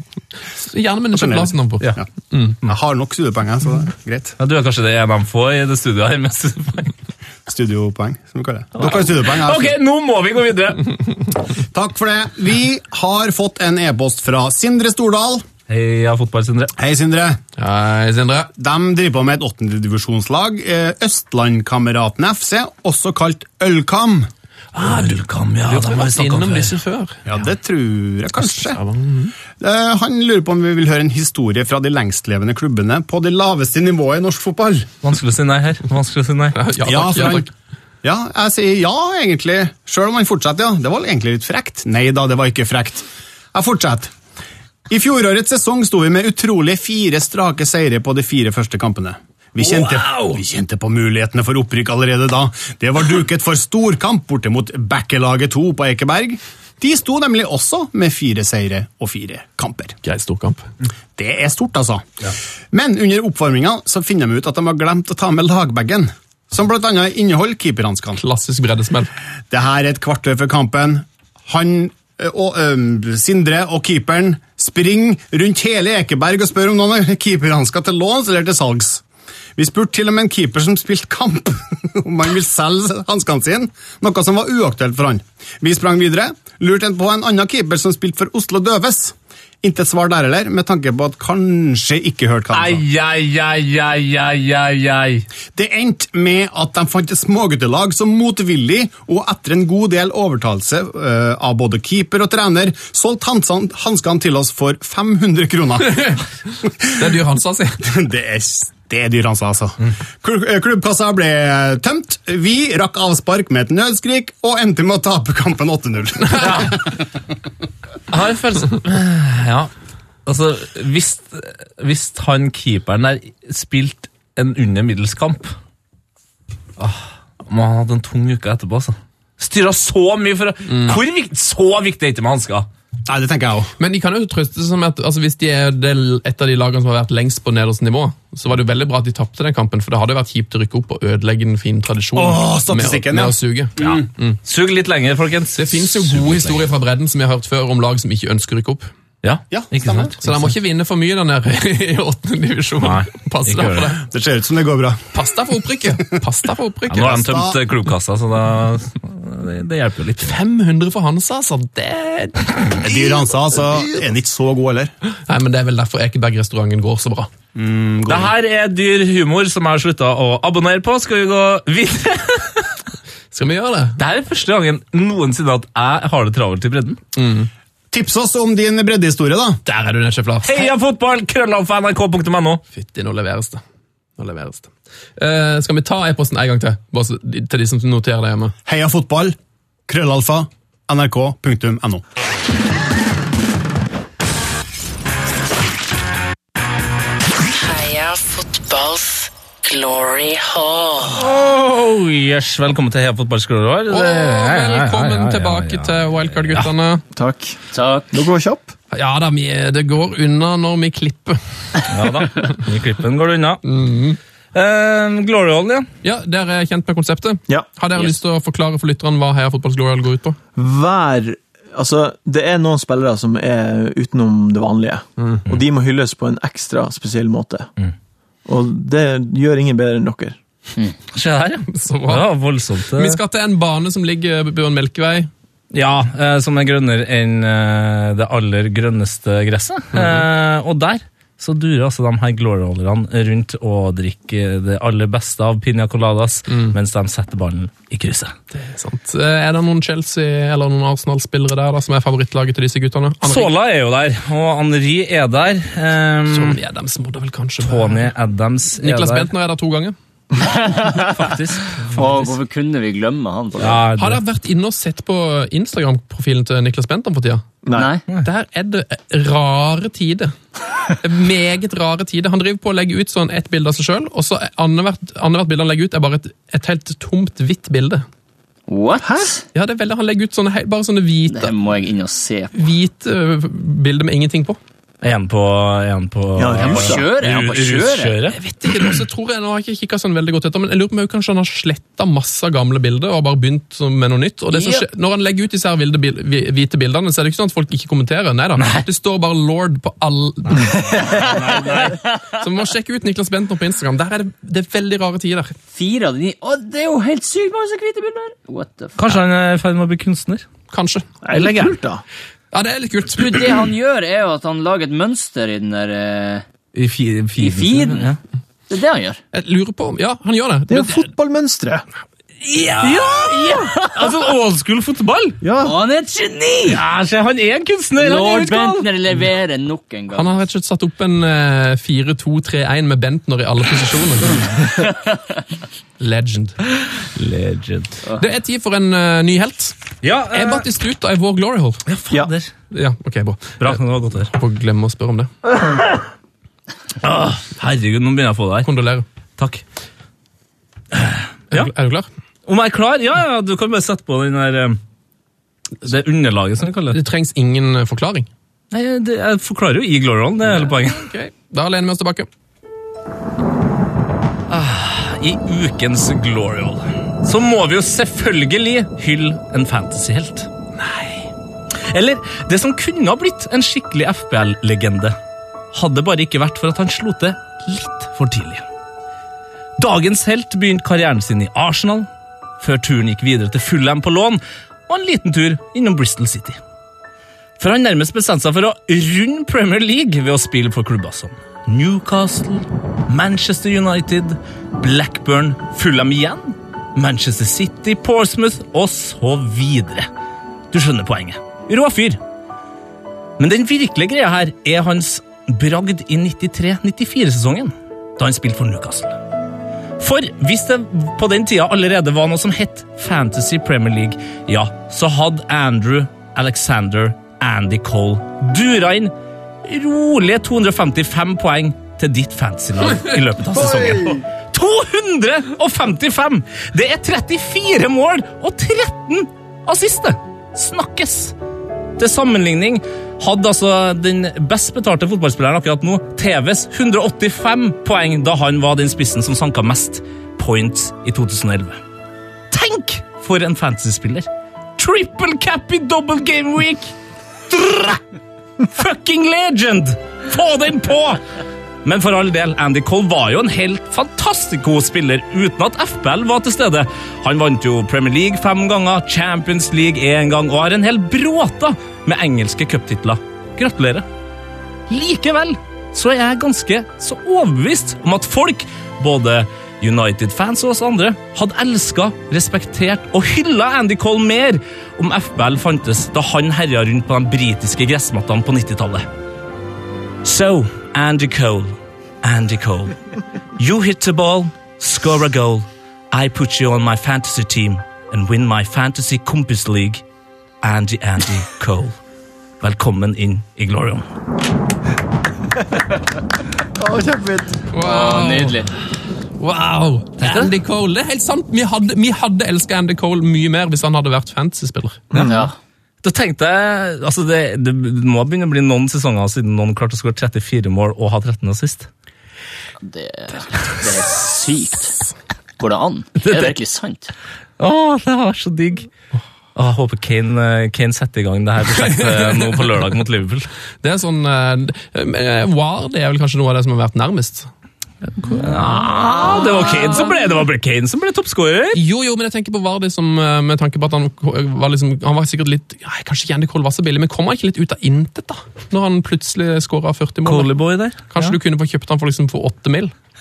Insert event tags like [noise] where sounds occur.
Så Gjerne med Netchef Larsen om på. Ja. Jeg har nok studiepoenger, så det er greit. Ja, du er kanskje det en av de få i det studioet her med studiepoeng. Studiopoeng, som vi kaller det. Dere har studiepoeng. altså- jeg har Ok, nå må vi gå videre! Takk for det. Vi har fått en e-post fra Sindre Stordal. Heia fotball, Sindre. Hei, Sindre. Hei, Sindre. De driver på med et åttendedivisjonslag, Eh, Østlandkameraten FC, også kalt Ølkam. Ah, Ølkam, ja. Vi har vært innom disse før. Ja, det tror jeg kanskje. Eh, Han lurer på om vi vil høre en historie fra de lengstlevende klubbene på det laveste nivået i norsk fotball. Vanskelig å si nei her. Vanskelig å si nei. Ja, Ja, takk, for ja, han- takk. Ja, jeg sier ja, egentlig. Selv om han fortsetter, ja. Det var egentlig litt frekt. Nei da, det var ikke frekt. Jeg fortsetter. I fjorårets sesong sto vi med utrolige fire strake seire på de fire første kampene. Vi kjente, vi kjente på mulighetene for opprykk allerede da. Det var duket for storkamp borte mot Bekkelaget 2 på Ekeberg. De sto nemlig også med fire seire og fire kamper. Grei storkamp. Det er stort, altså. Men under oppvarminga så finner de ut at de har glemt å ta med lagbagen, som blant annet inneholder keeperhanskene. Klassisk breddesmell. Det her er et kvarter før kampen. Han ø, og ø, Sindre og keeperen springer rundt hele Ekeberg og spør om noen har keeperhansker til låns eller til salgs. Vi spurte til og med en keeper som spilte kamp, [laughs] om han ville selge hanskene sine, noe som var uaktuelt for han. Vi sprang videre, lurte på en annen keeper som spilte for Oslo Døves. Intet svar der heller, med tanke på at kanskje ikke hørte hva han sa. Ai, ai, ai, ai, ai, ai, ai. Det endte med at de fant et småguttelag som motvillig, og etter en god del overtalelse eh, av både keeper og trener, solgte hansan- hanskene til oss for 500 kroner. Det er dyr Hansa, si. det er s- det er dyr hans, altså. Klu- eh, Klubbkassa ble tømt, vi rakk avspark med et nødskrik, og endte med å tape kampen 8-0. Jeg har en følelse Ja. Altså, hvis, hvis han keeperen der spilte en under middels kamp ah, Må ha hatt en tung uke etterpå, altså. Styra så mye for å Mm. Hvor vikt, så viktig er ikke med hansker? Nei, det tenker jeg òg. Men de kan jo trøste seg med at altså, hvis de er del, et av de lagene som har vært lengst på nederste nivå, så var det jo veldig bra at de tapte den kampen, for det hadde jo vært kjipt å rykke opp og ødelegge den fine tradisjonen Åh, med, å- statistikken, med ja. å suge. Sug litt lenger, folkens. Det fins jo gode historier fra bredden som vi har hørt før om lag som ikke ønsker å rykke opp. Ja, Ja, ikke stemmer. sant? Så de må ikke vinne for mye der [laughs] nede i åttende divisjon. Nei, Pass ikke deg gjør for det. det. Det ser ut som det går bra. Pass deg for opprykket! Pass deg for Ja, nå har de opprykket. tømt eh, klubbkassa, så da, det, det hjelper jo litt. 500 for Hansa, altså. Det Dyr Hansa, altså. Er den ikke så god heller? Nei, men Det er vel derfor Ekeberg-restauranten går så bra. Det her er dyr humor som jeg har slutta å abonnere på. Skal vi gå videre? Skal vi gjøre det? Det her er første gangen noensinne at jeg har det travelt i bredden. Tips oss om din breddehistorie, da. Der er du, Nesjef Lars. Heia fotball! Krøllalf nrk.no. Fytti, nå leveres det. Nå leveres det. Eh, skal vi ta e-posten en gang til? Bare så- til de som noterer det hjemme. Heia fotball. Krøllalfa. NRK.no. Heia fotballs glory hall. Oh, yes. Velkommen til Heia fotball skrøller. Åh, velkommen tilbake til Wildcard-guttene. Takk. Takk. Dere var kjappe. Ja da, vi, det går unna når vi klipper. Ja da, i klippen går det unna. Mhm. Eh, Glory Hall, ja. Ja, Dere er kjent med konseptet? Ja. Har dere lyst til å forklare for lytterne hva Heia fotballs glory hall går ut på? [laughs] Hver Altså, det er noen spillere som er utenom det vanlige, Mhm. og de må hylles på en ekstra spesiell måte. Og det gjør ingen bedre enn dere. Se her, ja. Så Det bra. var voldsomt. eh. Vi skal til en bane som ligger ved Bjørn Melkevei. Ja, eh, som er grønnere enn eh, det aller grønneste gresset. eh, og der så durer altså de her gloryholderne rundt og drikker det aller beste av piña coladas mens de setter ballen i krysset. Sant. Eh, Er det noen Chelsea- eller noen Arsenal-spillere der da, som er favorittlaget til disse guttene? Sola er jo der, og Henri er der. Um, Ja, dem må da vel kanskje være Pony Adams er Niklas der, Bentner er der to ganger. faktisk. [laughs] Å, hvorfor kunne vi glemme han? på det? Ja, Har det, dere vært inne og sett på Instagram-profilen til Niklas Bentner for tida? Nei. Der er det rare tider. [laughs] Meget rare tider. Han driver på å legge ut sånn ett bilde av seg sjøl, og så er annethvert annethvert bilde han legger ut, er bare et, et helt tomt, hvitt bilde. What? Ja, det er veldig, Han legger ut sånne, he- bare sånne hvite, Det må jeg inn og se. hvite øh, bilder med ingenting på. en på, en på Ja, Han bare kjører, han bare kjører. ruskjøret. Jeg vet ikke, også tror jeg, nå har jeg ikke kikket sånn veldig godt etter, men jeg lurer på om jeg kanskje han har sletta masse gamle bilder og bare begynt som- med noe nytt. Og det som Ja. skje- når han legger ut disse her vilde bil- hvi- hvite bildene, så er det ikke sånn at folk ikke kommenterer. Nei da, det står bare 'lord' på all... Så man må sjekke ut Niklas Bentner på Instagram. Der er det, det er veldig rare tider. Fire av de ni. Å, det er jo helt sykt mange som hvite bilder! What the fuck? Kanskje han er i ferd med å bli kunstner? Kanskje. Det er litt kult, da. Ja, det er litt kult. Du, det han gjør, er jo at han lager et mønster i den der eh, I, fi, I feeden? Mhm. Ja. Det er det han gjør. Jeg lurer på om Ja, han gjør det. Det er jo fotballmønstre. Altså old school fotball! Ja. Og han er et geni! Ja, se, han er en kunstner! han er Lord en skål. Bentner leverer nok Han en gang. har rett og slett satt opp en eh, 4-2-3-1 med Bentner i alle posisjoner. Legend. Legend. Det er tid for en eh, ny helt. Ja, Jeg eh, ble til slutt i vår glory hole. ja, fader. Ja, ok, bra. Bra, det var godt å høre. Jeg får glemme å spørre om det. Åh, herregud, nå begynner jeg å få det her. Kondolerer. Takk. Er, Ja. du, er du klar? Om jeg er klar? Ja, ja, du kan bare sette på den der eh, Det underlaget, som vi kaller det. Det trengs ingen eh, forklaring. Nei, det, Jeg forklarer jo i Glorion, det er hele poenget. Ok, Da lener vi oss tilbake. I ukens Glorial så må vi jo selvfølgelig hylle en fantasyhelt. Nei Eller det som kunne ha blitt en skikkelig FBL-legende. Hadde bare ikke vært for at han slo til litt for tidlig. Dagens helt begynte karrieren sin i Arsenal, før turen gikk videre til Fulham på lån, og en liten tur innom Bristol City. For han nærmest bestemte seg for å runde Premier League ved å spille for klubber som Newcastle, Manchester United, Blackburn, Fulham igjen, Manchester City, Portsmouth og så videre. Du skjønner poenget. Rå fyr. Men den virkelige greia her er hans bragd i 93-94-sesongen, da han spilte for Newcastle. For hvis det på den tida allerede var noe som het Fantasy Premier League, ja, så hadde Andrew Alexander Andy Cole dura inn rolige 255 poeng til ditt fantasylag i løpet av sesongen. 255! Det er 34 mål og 13 assiste! Snakkes! Til sammenligning hadde altså den best betalte fotballspilleren akkurat nå TVs 185 poeng da han var den spissen som sanka mest points i 2011. Tenk for en fantasy-spiller! Triple cap i double game week! Drr! Fucking legend! Få den på! Men for all del, Andy Cole var jo en helt fantastico spiller uten at FPL var til stede. Han vant jo Premier League fem ganger, Champions League én gang og har en hel bråta med engelske cuptitler. Gratulerer. Likevel så er jeg ganske så overbevist om at folk, både United-fans og oss andre, hadde elska, respektert og hylla Andy Cole mer om FBL fantes da han herja rundt på de britiske gressmattene på 90-tallet. So, Andy Cole, Andy Cole. You hit the ball, score a goal. I put you on my fantasy team and win my fantasy kompis league. Andy, Andy Cole. Velkommen inn i Glorion. Å, kjempefint. Wow. Ah, Nydelig. wow. Andy Cole, det er helt sant. Vi hadde, vi hadde elska Andy Cole mye mer hvis han hadde vært fantasy-spiller. Ja. Da tenkte jeg, altså det, det må begynne å bli noen sesonger siden noen klarte å skåre 34 mål og ha 13 assist. Det, det er helt sykt. Går det an? Er det virkelig sant? Å, det var så digg! Åh, jeg håper Kane, eh, Kane setter i gang det her prosjektet eh, nå på lørdag mot Liverpool. Det er sånn uh, Ward er vel kanskje noe av det som har vært nærmest. Ah, det var Kane som ble, det var Kane som ble toppskårer! Jo, jo, men jeg tenker på Vardy som, eh, med tanke på at han var, liksom, han var sikkert litt nei, Kanskje ikke Andy Cole var så billig, men kom han ikke litt ut av intet, da? Når han plutselig skåra 40 mål? Coleyboy der. Kanskje du kunne få kjøpt han for liksom for 8 mil?